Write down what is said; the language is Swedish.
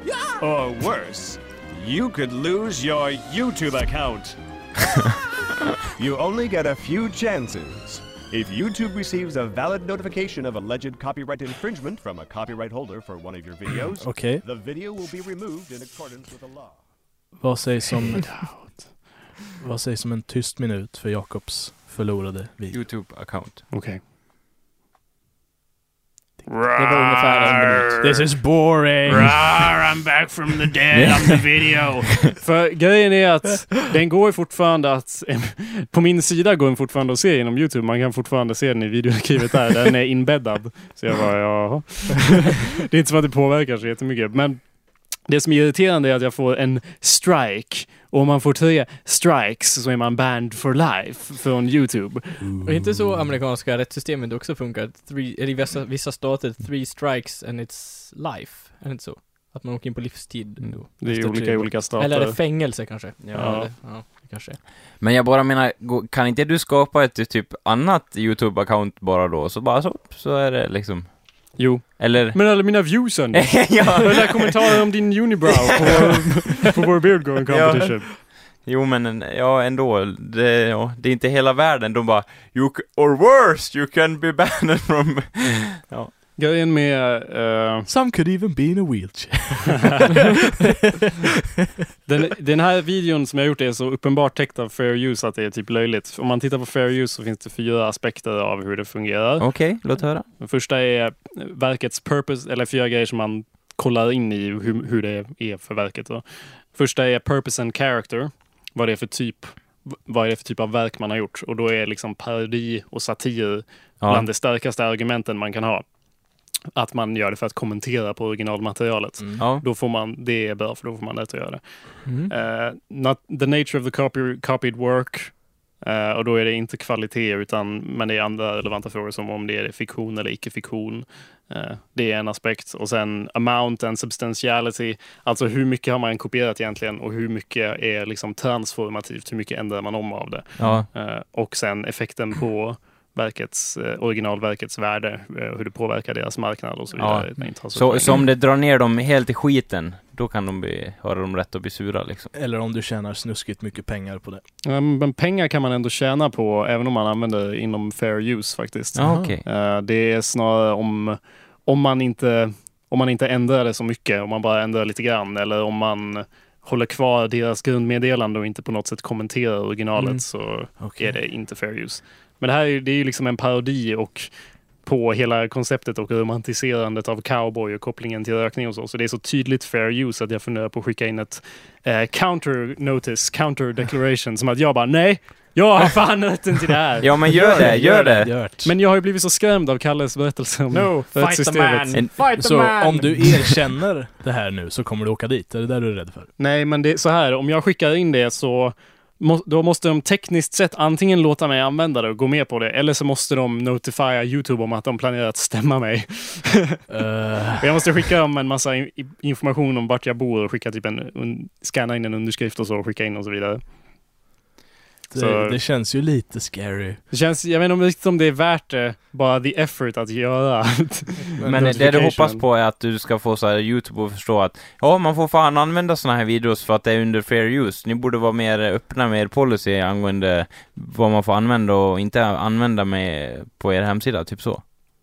or worse, you could lose your YouTube account. you only get a few chances. If YouTube receives a valid notification of alleged copyright infringement from a copyright holder for one of your videos, Okej, the video will be removed in accordance with the law. vad sägs om... Vad sägs om en tyst minut för Jakobs förlorade video? Youtube-account. Okej. Det var ungefär en minut. This is boring! I'm back from the dead, I'm the video. För grejen är att den går ju fortfarande att... På min sida går den fortfarande att se genom YouTube. Man kan fortfarande se den i videoarkivet där. Den är inbäddad. Så jag bara, jaha. Det är inte som att det påverkar så jättemycket. Men det som är irriterande är att jag får en strike. Och om man får tre strikes så är man banned for life från YouTube. Och inte så amerikanska rättssystemet också funkar. Three, eller I vissa, vissa stater, three strikes and it's life. Är det inte så? Att man åker in på livstid Mm. då. Det är Efter olika tre i år. olika stater. Eller är det fängelse kanske? Ja. det, ja det kanske. är. Men jag bara menar, gå- kan inte du skapa ett typ annat YouTube-account bara då? Så bara så, så är det liksom. Jo. Eller? Men alla mina viewsen. ja. Eller kommentarer om din unibrow på, på vår beard growing competition. Jo men, en- ja ändå. Det, ja, det är inte hela världen. De bara, you, c- or worse, you can be banned from... Grejen med... eh, Some could even be in a wheelchair. den, den här videon som jag gjort är så uppenbart täckt av fair use att det är typ löjligt. Om man tittar på fair use så finns det fyra aspekter av hur det fungerar. Okej, låt höra. Den första är verkets purpose, eller fyra grejer som man kollar in i hur, hur det är för verket. Då. Första är purpose and character, vad det är för typ vad är det för typ av verk man har gjort? Och då är liksom parodi och satir Ja. bland det starkaste argumenten man kan ha. Att man gör det för att kommentera på originalmaterialet. ja. Då får man, det är bra för då får man rätt att göra det. Mm. Eh, not the nature of the copy, copied work. Eh, och då är det inte kvalitet, utan, men det är andra relevanta frågor som om det är fiktion eller icke-fiktion. Eh, det är en aspekt. Och sen amount and substantiality. Alltså hur mycket har man kopierat egentligen och hur mycket är liksom transformativt? Hur mycket ändrar man om av det? ja. Eh, och sen effekten på verkets, eh, originalverkets värde, eh, hur det påverkar deras marknad och så Ja. vidare. Det är inte alls Så, poäng. så om det drar ner dem helt i skiten, då kan de bli, har de rätt att bli sura liksom. Eller om du tjänar snuskigt mycket pengar på det. Ja, Men pengar kan man ändå tjäna på, även om man använder det inom fair use faktiskt. Ja, okej. Eh, Det är snarare om, om, man inte, om man inte ändrar det så mycket, om man bara ändrar lite grann eller om man håller kvar deras grundmeddelande och inte på något sätt kommenterar originalet Mm. så Okej. är det inte fair use. Men det här är, ju- det är ju liksom en parodi och på hela konceptet och romantiserandet av cowboy och kopplingen till rökning och så. Så det är så tydligt fair use att jag funderar på att skicka in ett eh, counter notice, counter declaration, som att jag bara nej, jag har fan rätten till det här. Ja men gör det, gör det! Gört. Men jag har ju blivit så skrämd av Kalles berättelse om No, fight the rättssystemet. man! En- Fight the Så man! om du erkänner det här nu så kommer du åka dit, är det där du är rädd för? Nej, men det är så här, om jag skickar in det så må, då måste de tekniskt sett antingen låta mig använda det och gå med på det, eller så måste de notifiera Youtube om att de planerar att stämma mig. Eh, Och Jag måste skicka dem en massa in, i- information om vart jag bor och skicka typ en, un, scanna in en underskrift och så och skicka in och så vidare. Så- det, det känns ju lite scary. Det känns, jag vet inte om riktigt om det är värt det, bara the effort att göra. Men det du hoppas på är att du ska få så här Youtube att förstå att ja, man får fan använda såna här videos för att det är under fair use. Ni borde vara mer öppna med er policy angående vad man får använda och inte använda med på er hemsida, typ så.